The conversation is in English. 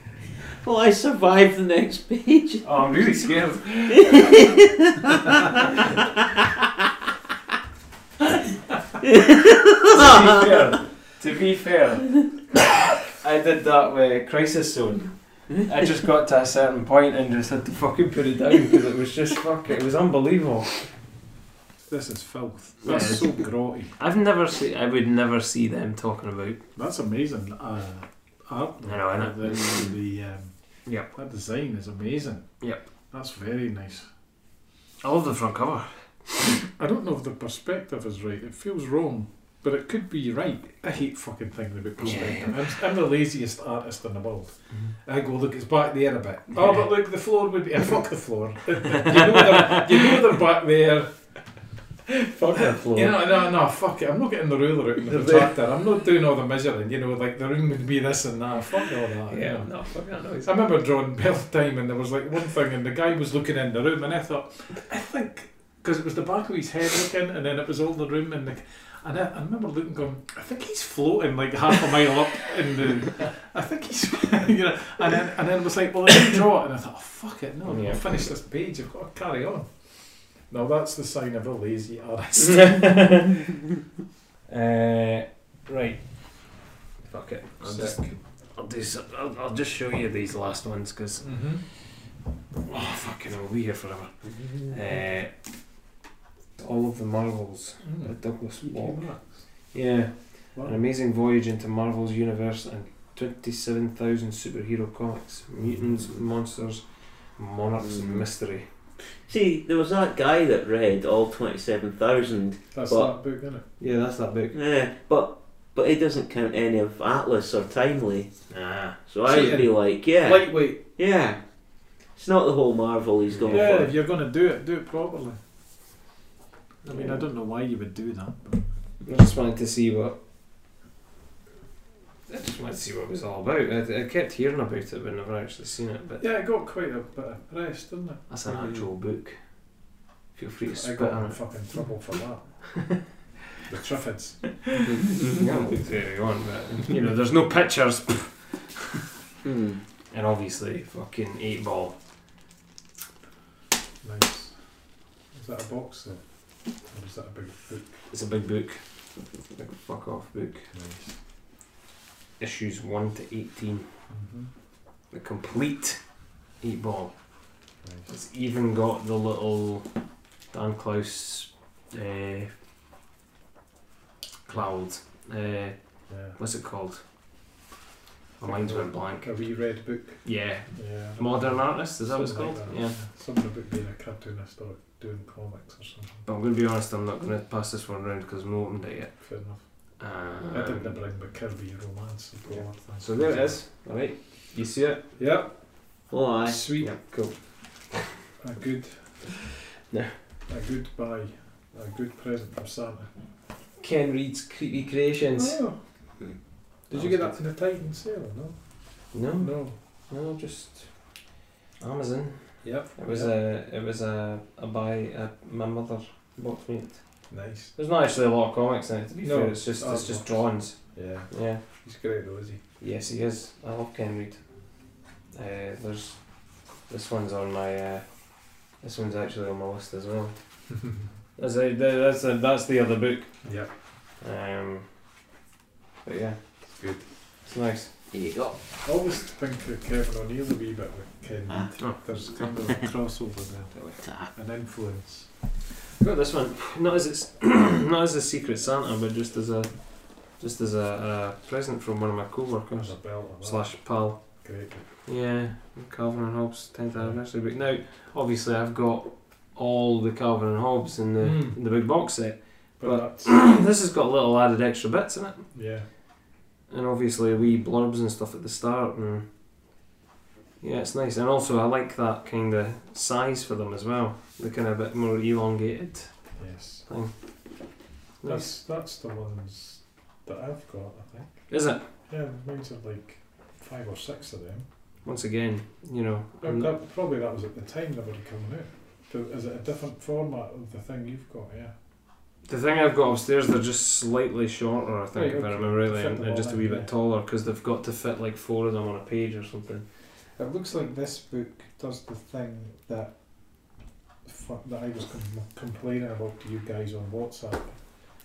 Will I survive the next page? Oh, I'm really scared. to be fair, to be fair, I did that with Crisis Zone. I just got to a certain point and just had to fucking put it down because it was just fuck. It was unbelievable. This is filth. Yeah. That's so grotty. I've never see. I would never see them talking about. That's amazing. Uh, art. I know, I know. The, the, um, Yep. That design is amazing. Yep. That's very nice. I love the front cover. I don't know if the perspective is right. It feels wrong, but it could be right. I hate fucking things about perspective. I'm, I'm the laziest artist in the world. I go, look, it's back there a bit. Oh, but look, the floor would be. fuck the floor. you, know they're, you know they're back there. Fuck the floor. You know, no, no, fuck it. I'm not getting the ruler out and the protractor. I'm not doing all the measuring. You know, like the room would be this and that. Fuck all that. you know. no, fuck that noise. I remember drawing Birth Time and there was like one thing and the guy was looking in the room and I thought, I think, because it was the back of his head looking and then it was all the room and the, and I, I remember looking going, I think he's floating like half a mile up in the, I think he's, you know, and then, and then it was like, well, let me draw it and I thought, oh, fuck it, no, Yeah. I'll finish this page, I've got to carry on. No, that's the sign of a lazy artist. Uh, right. Fuck it. I'll Sick. just, I'll, do some, I'll, I'll just show you these last ones because mm-hmm. oh fucking hell, we here forever. Uh, all of the Marvels. Hmm. by Douglas Walk. Yeah, an amazing voyage into Marvel's universe and twenty-seven thousand superhero comics, mutants, Hmm. monsters, monarchs, and mystery. See, there was that guy that read all 27,000. That's But- that book, isn't it? Yeah, that's that book. Yeah, Eh, but but it doesn't count any of Atlas or Timely. Ah, So I would be Cheating. like, yeah, Lightweight. yeah. It's not the whole Marvel he's going Yeah, for. if you're going to do it, do it properly. I mean, I don't know why you would do that. But I just wanted to see what. I just wanted to see what it was all about. I, I kept hearing about it, but never actually seen it. But yeah, it got quite a bit of press, didn't it? that's an actual book. Feel free to Hmm. I spit got on in it. fucking trouble for that. the Triffids. Yeah, I'll do you want, but you know, there's no pictures. Hmm. And obviously, fucking eight ball. Nice. Is that a box then? Or is that a big book? It's a big book. Big fuck off book. Nice. Issues one to eighteen. Mm-hmm. The complete eight ball. Nice. It's even got the little Dan Klaus uh, cloud. Uh, Yeah. what's it called? My mind's went blank. A wee red book. Yeah, Yeah. modern artist. Is that what it's Something called? like that. Yeah. Something about being a cartoonist or doing comics or something. But I'm gonna be honest. I'm not gonna pass this one around because I've not opened it yet. Fair enough. Um, I didn't bring the Kirby romance. and all that thing. So there it is. All right. You see it? Yep. Oh, aye. Sweet. Yeah. Cool. A good. No. A good buy. A good present from Santa. Ken Reed's creepy creations. Oh. Did That you was get that from the Titan sale? No. No, No. no, just Amazon. Yep. It was uh, a, it was a, a buy. A, my mother bought me. It. Nice. There's not actually a lot of comics in it. To be No, fair, it's just, it's uh, just drawings. Yeah. Yeah. He's great though, is he? Yes, he is. I love Ken Reed. Uh, there's, this one's on my, uh, this one's actually on my list as well. that's a, that's a, that's the other book. Yep. Um, but yeah, Good. it's nice. Here you go. I always think of Kevin O'Neill a wee bit with Ken. Ah. Oh, There's kind of a crossover there, an influence. Got this one, not as it's not as a secret Santa, but just as a just as a, a present from one of my There's a co-workers belt of that. slash pal. Great. Yeah, Calvin and Hobbes 10th anniversary. But now, obviously, I've got all the Calvin and Hobbes in the Mm. in the big box set. But that's, this has got little added extra bits in it, yeah. and obviously wee blurbs and stuff at the start. And yeah, it's nice. And also, I like that kind of size for them as well. They're kind of a bit more elongated. Yes. Thing. Nice. That's, that's the ones that I've got, I think. Is it? Yeah, mine's are like five or six of them. Once again, you know, But I'm- that, probably that was at the time they were coming out. So Is it a different format of the thing you've got? Yeah. The thing I've got upstairs, they're just slightly shorter, I think, Right, if I Oh, okay. remember rightly, Fit and, them and all just a in, wee yeah. bit taller because they've got to fit like four of them on a page or something. It looks like this book does the thing that fu- that I was com- complaining about to you guys on WhatsApp.